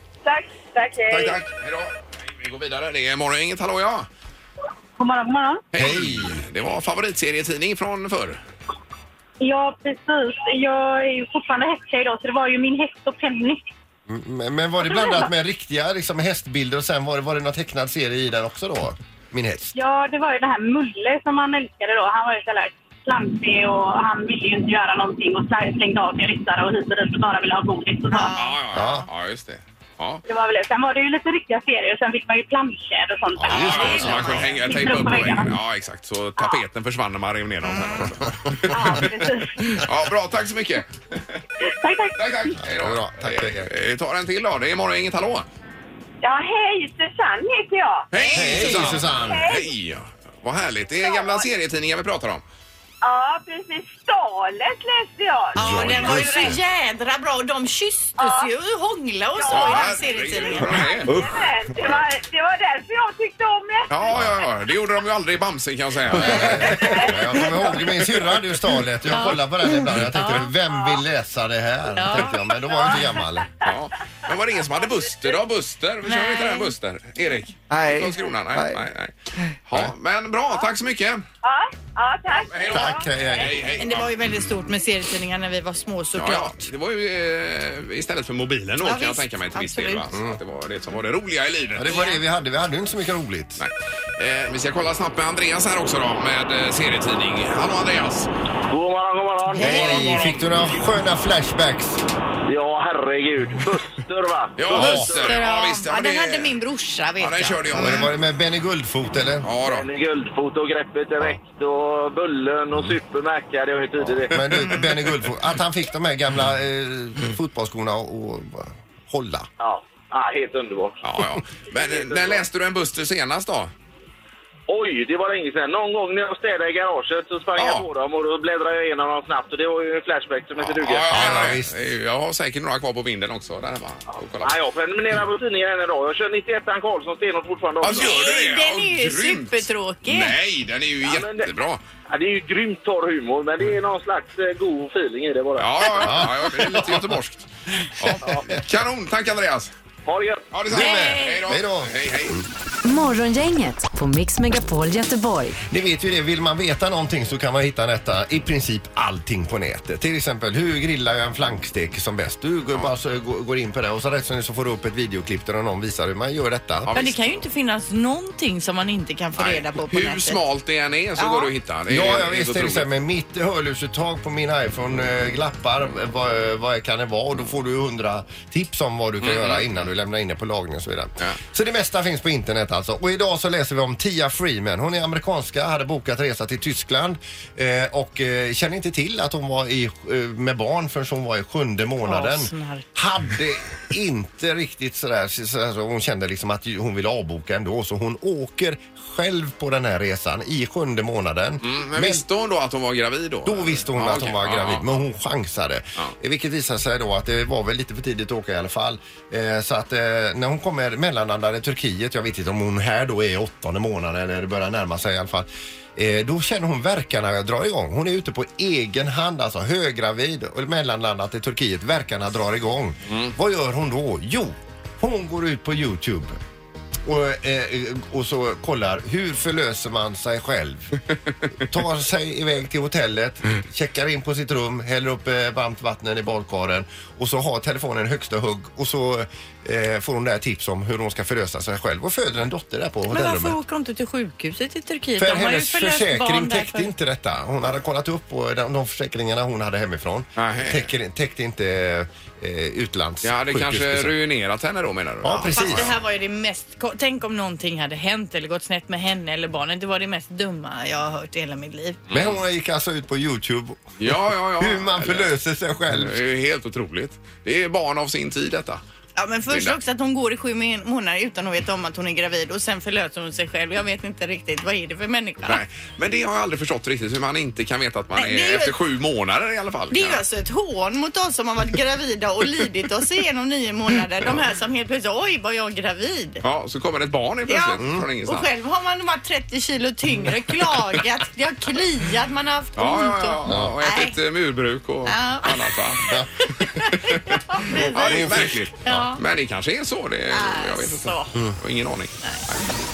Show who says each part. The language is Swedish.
Speaker 1: Tack, tack, hej.
Speaker 2: Tack, tack. Hej då. Vi går vidare. Det är Morgongänget. Hallå ja.
Speaker 3: God morgon, god morgon.
Speaker 2: Hej. Det var favoritserietidning från förr.
Speaker 3: Ja, precis. Jag är ju fortfarande hästtjej då, så det var ju min häst och Penny.
Speaker 4: Men, men var det blandat med riktiga liksom, hästbilder och sen var det, var det någon tecknad serie i den också då? Min häst.
Speaker 3: Ja, det var ju det här Mulle som han älskade då. Han var ju så här klantig och han ville ju inte göra någonting och sla- slängde av sig ryttare och hit och dit och bara ville ha godis och så.
Speaker 2: Ja, ja, ja. ja just det. Ja.
Speaker 3: Det var väl det. Sen var det ju lite riktiga serier, sen fick man ju planscher och sånt
Speaker 2: Ja,
Speaker 3: där.
Speaker 2: just det. Så man kunde hänga, tejpa upp på väggen. Ja, exakt. Så tapeten försvann när man rev ner dem. sen också.
Speaker 3: Ja, precis.
Speaker 2: Ja, bra. Tack så mycket.
Speaker 3: Tack, tack.
Speaker 2: Tack, tack. Hej då.
Speaker 4: Ja, bra. Tack, tack, tack.
Speaker 2: Eh, Vi tar en till då. Det är Morgongänget. Hallå.
Speaker 1: Ja, hej. Susanne heter jag.
Speaker 4: Hej Susanne!
Speaker 2: Hej! Vad härligt. Det är gamla serietidningar vi pratar om.
Speaker 1: Ja, precis. Stalet läste jag.
Speaker 5: Ja, den var ju
Speaker 4: just
Speaker 5: så jädra bra och de kysstes ju och hånglade och så i den serietidningen.
Speaker 2: Ja,
Speaker 1: Jajamän, Det var, det var därför jag tyckte om det.
Speaker 2: ja, ja. Det gjorde de ju aldrig i Bamse kan jag säga.
Speaker 4: Jag kommer ihåg min syrra hade ju stalet. Jag kollade på den ibland. Jag tänkte, vem vill läsa det här? Tänkte jag, men då var jag inte gammal.
Speaker 2: Ja. Men var det ingen som hade Buster då? Buster? Vi kör inte den Buster. Erik?
Speaker 6: Nej.
Speaker 2: Från Skronan? Nej. nej, nej. Ja, men bra. Tack så mycket.
Speaker 1: Ja, ja tack.
Speaker 2: Hej då.
Speaker 4: Tack, hej, hej.
Speaker 2: Hej, hej.
Speaker 5: Men det var ju väldigt stort med serietidningar när vi var små
Speaker 2: Ja, ja,
Speaker 5: såklart.
Speaker 2: det var ju eh, istället för mobilen då
Speaker 5: Ja,
Speaker 2: kan jag
Speaker 5: visst.
Speaker 2: tänka mig till viss del. Va?
Speaker 5: Absolut.
Speaker 2: Så att det var det som var det roliga i livet.
Speaker 4: Ja, det var det vi hade. Vi hade ju inte så mycket roligt.
Speaker 2: Nej. Eh, vi ska kolla snabbt med Andreas här också då med eh, serietidning. Hallå Andreas!
Speaker 7: God morgon, god morgon.
Speaker 4: Hej! Fick du några sköna flashbacks?
Speaker 7: Ja, herregud. Buster, va?
Speaker 2: Ja,
Speaker 5: Så,
Speaker 2: Buster!
Speaker 5: ja,
Speaker 2: visst.
Speaker 5: ja,
Speaker 2: men
Speaker 5: den hade min brorsa vet
Speaker 2: Ja, den
Speaker 5: jag.
Speaker 2: körde jag
Speaker 4: Var det, var
Speaker 2: med.
Speaker 4: det med Benny Guldfot eller?
Speaker 2: Ja, då.
Speaker 7: Benny Guldfot och Greppet Direkt och Bullen och Supermac hade jag ju tidigare.
Speaker 4: Men du, Benny Guldfot, att han fick de här gamla eh, fotbollsskorna och, och hålla.
Speaker 7: Ja, ah, helt underbart.
Speaker 2: Ja, ja. Men eh, när läste du en Buster senast då?
Speaker 7: Oj, det var länge sedan. Någon gång när jag städade i garaget så sprang
Speaker 2: Ja.
Speaker 7: jag på dem och då bläddrade jag igenom dem snabbt och det var ju en flashback som inte duger.
Speaker 2: ja,
Speaker 4: Ja,
Speaker 2: ja,
Speaker 4: visst.
Speaker 2: ja. Jag har säkert några kvar på vinden också. Där hemma. Och kolla.
Speaker 7: Nej, jag prenumererar på tidningen än idag. Jag kör 91 Karlsson stenhårt fortfarande också.
Speaker 2: Alltså, gör du det?
Speaker 5: Den är ju
Speaker 2: Ja, grymt.
Speaker 5: supertråkig.
Speaker 2: Nej, den är ju
Speaker 7: Ja, men det-
Speaker 2: jättebra.
Speaker 7: Ja, det är ju grymt torr humor, men det är någon slags eh, god feeling i det bara.
Speaker 2: Ja, ja, ja, ja, det är lite göteborgskt. Ja. Kanon, tack Andreas!
Speaker 7: Ha det gött!
Speaker 2: Ja, detsamma! Hej
Speaker 4: Hej då.
Speaker 2: Hej, hej!
Speaker 8: Morgongänget på Mix Megapol Göteborg.
Speaker 4: Ni vet ju det, vill man veta någonting så kan man hitta detta i princip allting på nätet. Till exempel, hur grillar jag en flankstek som bäst? Du går, bara så, går, går in på det och så rätt som det är så får du upp ett videoklipp där någon visar hur man gör detta.
Speaker 2: Ja,
Speaker 5: Men det
Speaker 2: visst.
Speaker 5: kan ju inte finnas någonting som man inte kan få
Speaker 2: Nej.
Speaker 5: reda på på
Speaker 2: Hur
Speaker 5: nätet.
Speaker 2: smalt det än är så går det att hitta. Det är,
Speaker 4: Ja,
Speaker 2: det
Speaker 4: jag
Speaker 2: är
Speaker 4: visst.
Speaker 2: så
Speaker 4: Till
Speaker 2: otroligt.
Speaker 4: exempel mitt hörlursuttag på min iPhone eh, glappar. eh, Vad, eh, vad kan det vara? Och då får du hundra tips om vad du kan göra innan du lämnar in det på lagring och så vidare.
Speaker 2: Mm. Ja.
Speaker 4: Så det mesta finns på internet rätt alltså. Och idag så läser vi om Tia Freeman. Hon är amerikanska, hade bokat resa till Tyskland eh, och eh, kände inte till att hon var i, eh, med barn förrän hon var i sjunde månaden.
Speaker 5: Asnark.
Speaker 4: hade inte riktigt sådär, så- så- så hon kände liksom att hon ville avboka ändå så hon åker själv på den här resan i sjunde månaden.
Speaker 2: Mm, men visste hon då att hon var gravid då?
Speaker 4: Då visste hon
Speaker 2: Ja,
Speaker 4: att
Speaker 2: okej.
Speaker 4: hon var
Speaker 2: Ja,
Speaker 4: gravid,
Speaker 2: ja.
Speaker 4: men hon chansade.
Speaker 2: Ja.
Speaker 4: Vilket visade sig då att det var väl lite för tidigt att åka i alla fall. Eh, så att eh, när hon kommer mellanlandar i Turkiet, jag vet inte om hon här då är i åttonde månaden eller det börjar närma sig i alla fall. Eh, då känner hon verkarna dra igång. Hon är ute på egen hand, alltså höggravid och mellanlandat i Turkiet. Verkarna drar igång.
Speaker 2: Mm.
Speaker 4: Vad gör hon då? Jo, hon går ut på Youtube och, eh, och så kollar hur förlöser man sig själv. Tar sig iväg till hotellet,
Speaker 2: Mm.
Speaker 4: checkar in på sitt rum, häller upp eh, varmt vatten i badkaren och så har telefonen högsta hugg och så eh, får hon där tips om hur hon ska förlösa sig själv och föder en dotter där på
Speaker 5: Men
Speaker 4: hotellrummet.
Speaker 5: varför åker hon inte till sjukhuset i Turkiet?
Speaker 4: För
Speaker 5: De har ju
Speaker 4: hennes
Speaker 5: förlöst
Speaker 4: försäkring
Speaker 5: barn där
Speaker 4: täckte
Speaker 5: för-
Speaker 4: inte detta. Hon hade kollat upp och de, de försäkringarna hon hade hemifrån
Speaker 2: Nähä.
Speaker 4: täcker, täckte inte eh, utlands
Speaker 2: Det hade kanske
Speaker 4: sjukhusbesök.
Speaker 2: ruinerat henne då menar du?
Speaker 4: Ja, precis.
Speaker 5: Fast det här var ju det mest... ko- Tänk om någonting hade hänt eller gått snett med henne eller barnet. Det var det mest dumma jag har hört i hela mitt liv.
Speaker 4: Men hon gick alltså ut på Youtube.
Speaker 2: Ja, ja, ja.
Speaker 4: Hur man förlöser sig själv.
Speaker 2: Det är ju helt otroligt. Det är barn av sin tid detta.
Speaker 5: Ja men först
Speaker 2: Linda.
Speaker 5: också att hon går i sju min- månader utan att veta om att hon är gravid och sen förlöser hon sig själv. Jag vet inte riktigt, vad är det för människa?
Speaker 2: Nej, men det har jag aldrig förstått riktigt hur man inte kan veta att man
Speaker 5: Nej,
Speaker 2: är,
Speaker 5: det är ju-
Speaker 2: efter sju månader i alla fall.
Speaker 5: Det är
Speaker 2: kan
Speaker 5: ju alltså ett hån mot oss som har varit gravida och lidit oss igenom nio månader. De här som helt plötsligt, oj var jag gravid?
Speaker 2: Ja, så kommer det ett barn i
Speaker 5: Ja,
Speaker 2: plötsligt mm, från
Speaker 5: och
Speaker 2: ingenstans.
Speaker 5: själv har man varit 30 kilo tyngre, klagat, det har kliat, man har haft
Speaker 2: Ja,
Speaker 5: ont.
Speaker 2: ja, ja, ja.
Speaker 5: och-
Speaker 2: Och ätit eh, murbruk och
Speaker 5: Ja.
Speaker 2: annat va?
Speaker 5: Ja, precis.
Speaker 2: Ja, det är verkligt.
Speaker 5: Ja.
Speaker 2: Men det kanske är så. Det, jag vet inte. Mm.
Speaker 5: Alltså.
Speaker 2: Jag har ingen aning.